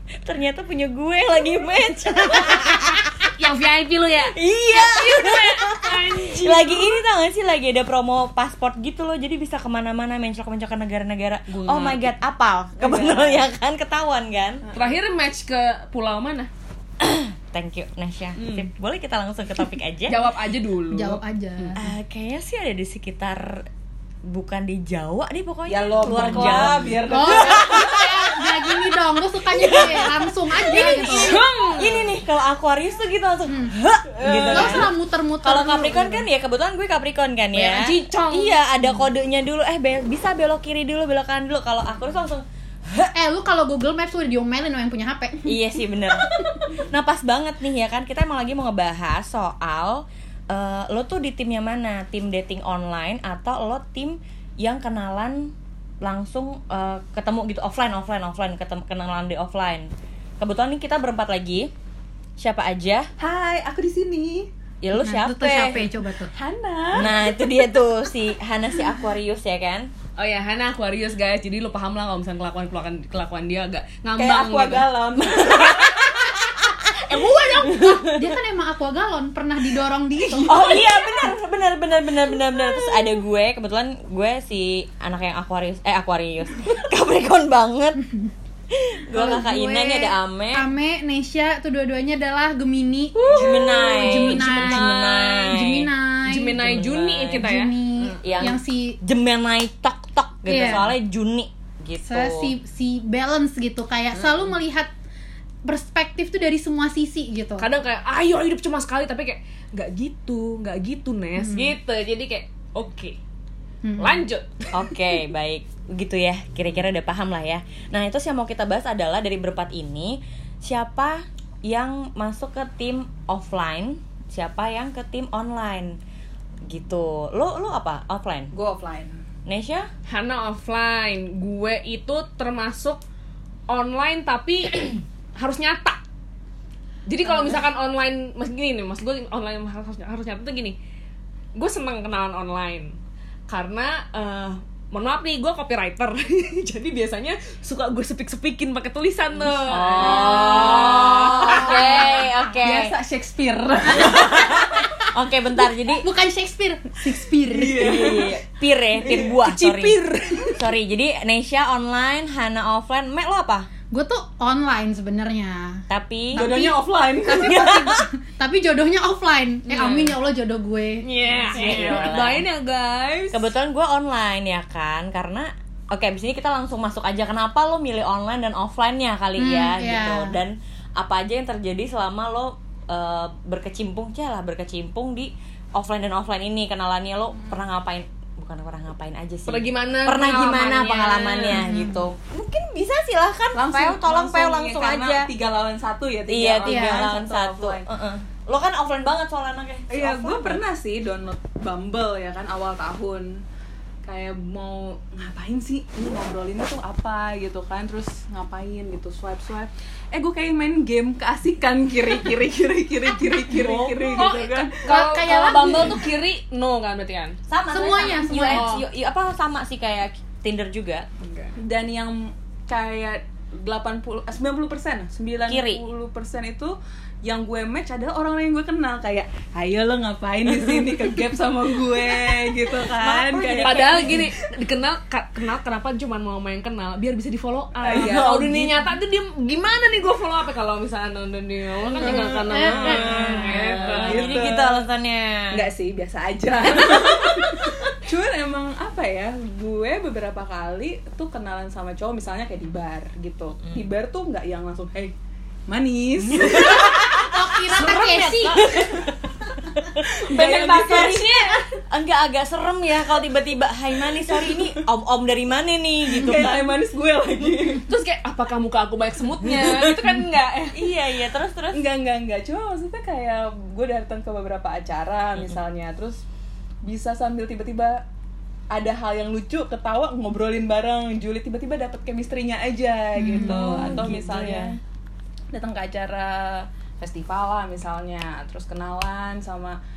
Ternyata punya gue yang lagi match. Oh, Yang VIP lu ya? iya. lagi ini tau gak sih lagi ada promo paspor gitu loh jadi bisa kemana-mana mencok-mencokan negara-negara Gua oh my god apal kebetulan ya kan ketahuan kan Terakhir match ke pulau mana? thank you Nasya Sip, boleh kita langsung ke topik aja Jawab aja dulu. Jawab aja. Ah, kayaknya sih ada di sekitar bukan di Jawa deh pokoknya Ya lo luar berdua Jawa biar Oh, ya gini dong, lu sukanya gue langsung aja gitu. Iya, ini nih kalau Aquarius tuh gitu langsung "Hah," gitu Gak kan usah muter-muter. kalau dulu. Capricorn kan ya kebetulan gue Capricorn kan ya. Banyak cicong. Iya, ada kodenya dulu. Eh be- bisa belok kiri dulu, belok kanan dulu. Kalau Aquarius langsung Eh, lu kalau Google Maps udah diomelin sama yang punya HP. Iya sih bener Nah pas banget nih ya kan Kita emang lagi mau ngebahas soal eh, Lo tuh di timnya mana? Tim dating online atau lo tim yang kenalan langsung eh, ketemu gitu Offline, offline, offline ketemu, Kenalan di offline Kebetulan nih kita berempat lagi Siapa aja? Hai, aku di sini. Ya Nah, lo Lu siapa? tuh siapa coba tuh? Hana. Nah itu dia tuh si Hana si Aquarius ya kan Oh ya, Hana Aquarius guys. Jadi lu paham lah kalau misalnya kelakuan kelakuan kelakuan dia agak ngambang Kayak aku gitu. galam. Eh, gue dong. Dia kan emang aqua galon, pernah didorong di itu. Oh iya benar benar benar benar benar benar terus ada gue kebetulan gue si anak yang Aquarius eh Aquarius Capricorn banget gue Kalau kakak Ina ini ada Ame Ame, Nesya, tuh dua-duanya adalah Gemini. Gemini Gemini. Gemini Gemini. Gemini Juni Gemini. kita ya. Juni. Yang- Yang, si Gemini tok tok gitu Iya. soalnya Juni gitu se- si si balance gitu Hmm. kayak selalu melihat perspektif tuh dari semua sisi gitu. Kadang kayak ayo hidup cuma sekali tapi kayak nggak gitu, nggak gitu Nes gitu. Jadi kayak oke. Hmm. Lanjut. Oke, baik. Gitu ya. Kira-kira udah paham lah ya. Nah, itu yang mau kita bahas adalah dari berempat ini siapa yang masuk ke tim offline, siapa yang ke tim online. Gitu. Lo lo apa? Offline. Gue offline. Nesha? Hana offline, gue itu termasuk online tapi harus nyata. Jadi kalau misalkan online, mas gini nih, mas gue online harus, harus nyata tuh gini. Gue seneng kenalan online karena eh mohon maaf nih, gue copywriter, jadi biasanya suka gue sepik-sepikin pakai tulisan tuh. Oh. Oke, oke. Oh. Biasa Shakespeare. Oke, bentar. Jadi Bukan Shakespeare, Shakespeare. Iya, pir ya, pir buah, sorry. Cipir. Sorry. Jadi Nesha online, Hana offline. Mek lo apa? Gue tuh online sebenarnya. Tapi Jodohnya offline. Tapi jodohnya offline. Eh Hmm. amin ya Allah jodoh gue. Yeah. Gila. Doain ya guys. Kebetulan gue online ya kan, karena oke abis ini kita langsung masuk aja kenapa lo milih online dan offline-nya kali Hmm, ya iya. gitu dan apa aja yang terjadi selama lo eh, berkecimpung cah lah berkecimpung di offline dan offline ini kenalannya lo pernah ngapain bukan pernah ngapain aja sih Pernah gimana pernah gimana pengalamannya? pengalamannya gitu mungkin bisa silahkan Peo tolong Peo langsung ya, karena aja tiga lawan satu ya tiga iya online, tiga lawan satu offline. Heeh. lo kan offline banget soal anaknya Si Iya, offline gue banget. pernah sih download Bumble ya kan awal tahun kayak mau ngapain sih ini ngobrolinnya tuh apa gitu kan terus ngapain gitu swipe swipe eh gue kayak main game keasikan kiri kiri kiri kiri kiri kiri kiri Oh, gitu kan Kayak kalau kayak lagu. ya? Bumble tuh kiri no kan berarti kan? sama Semuanya, sama. semuanya. UX, U- apa sama sih kayak Tinder juga dan yang kayak 80 eh, 90 persen 90 Kiri. persen itu yang gue match adalah orang-orang yang gue kenal kayak ayo lo ngapain di sini ke gap sama gue gitu Maaf, kan lo jadi Iya. kayak Padahal gini, dikenal ka- kenal kenapa cuma mau main kenal biar bisa di follow up. Iya. Kalau dunia nyata tuh dia gimana nih gue follow up ya kalau misalnya nonton di lo kan tinggal kenal. Eh, eh. Nah, gitu. jadi gitu alasannya Enggak sih, biasa aja. Cuman emang apa ya, gue beberapa kali tuh kenalan sama cowok misalnya kayak di bar gitu. Di bar tuh nggak yang langsung, hey manis. Oh kira Takeshi. Banyak pacarnya enggak agak serem ya kalau tiba-tiba Hai manis sorry ini om-om dari mana nih gitu kayak kan "Hey, manis gue lagi. Terus kayak apakah muka aku banyak semutnya? Itu kan enggak. iya iya terus terus Enggak, enggak, enggak. Cuma maksudnya kayak gue datang ke beberapa acara misalnya, terus bisa sambil tiba-tiba ada hal yang lucu ketawa ngobrolin bareng Juli tiba-tiba dapet chemistry-nya aja gitu atau Hmm, gitu misalnya ya. datang ke acara festival lah misalnya terus kenalan sama